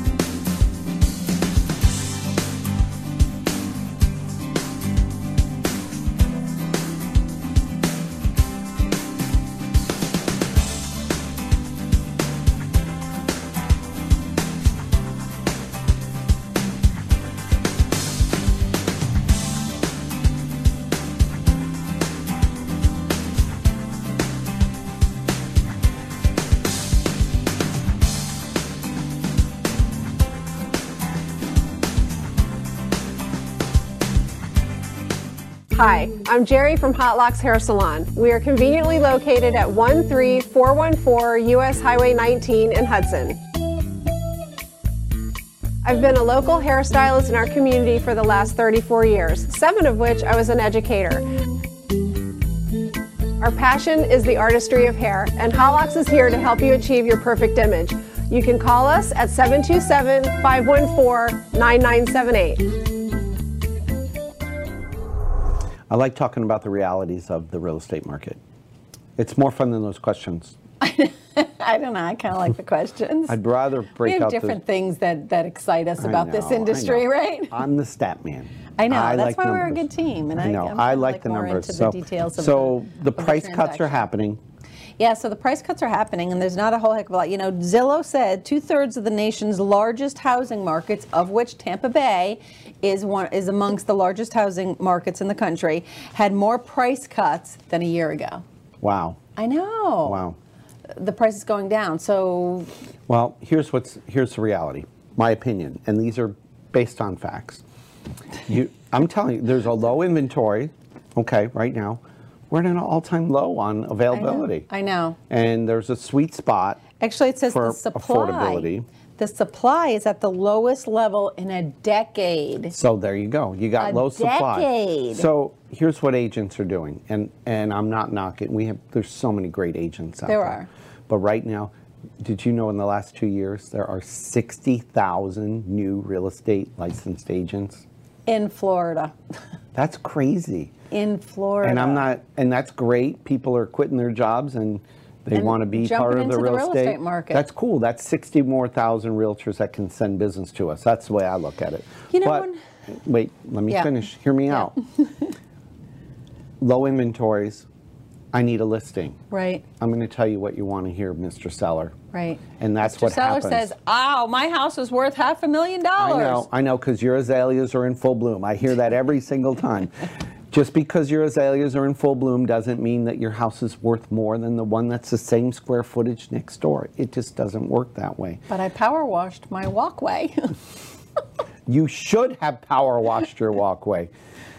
Hi, I'm Jerry from Hot Locks Hair Salon. We are conveniently located at 13414 US Highway 19 in Hudson. I've been a local hairstylist in our community for the last 34 years, seven of which I was an educator. Our passion is the artistry of hair, and Hotlocks is here to help you achieve your perfect image. You can call us at 727 514 9978. I like talking about the realities of the real estate market. It's more fun than those questions. I don't know. I kind of like the questions. I'd rather break we have out the- different things that that excite us I about this know, I industry, know. right? I'm the stat man. I know. That's like why we're a numbers. good team, and I- know. I'm I kinda like like the more numbers. into so, the details of so the- of the price cuts are transaction. happening. Yeah, so the price cuts are happening, and there's not a whole heck of a lot. You know, Zillow said two thirds of the nation's largest housing markets, of which Tampa Bay is one is amongst the largest housing markets in the country, had more price cuts than a year ago. Wow. I know. Wow. The price is going down, so Well, here's what's here's the reality. My opinion, and these are based on facts. You, I'm telling you, there's a low inventory. Okay, right now, we're at an all-time low on I know. availability. I know. And there's a sweet spot. Actually, it says for the supply. affordability. The supply is at the lowest level in a decade. So there you go. You got A low supply. decade. So here's what agents are doing, and and I'm not knocking. We have there's so many great agents out There there. are. But right now, did you know in the last two years there are sixty thousand new real estate licensed agents? In Florida. That's crazy. In Florida. And I'm not. And that's great. People are quitting their jobs and. They And want to be jumping part of into the real, estate market. That's cool. That's 60 more thousand realtors that can send business to us. That's the way I look at it. You know, But- when- wait, let me Yeah. finish. Hear me Yeah. out. Low inventories. I need a listing. Right. I'm going to tell you what you want to hear, Mr. Seller. Right. And that's Mr. what Seller happens. says, "Oh, my house is worth half a million I dollars." know, I know, because your azaleas are in full bloom. I hear that every single time. Just because your azaleas are in full bloom doesn't mean that your house is worth more than the one that's the same square footage next door. It just doesn't work that way. But I power washed my walkway. You should have power washed your walkway.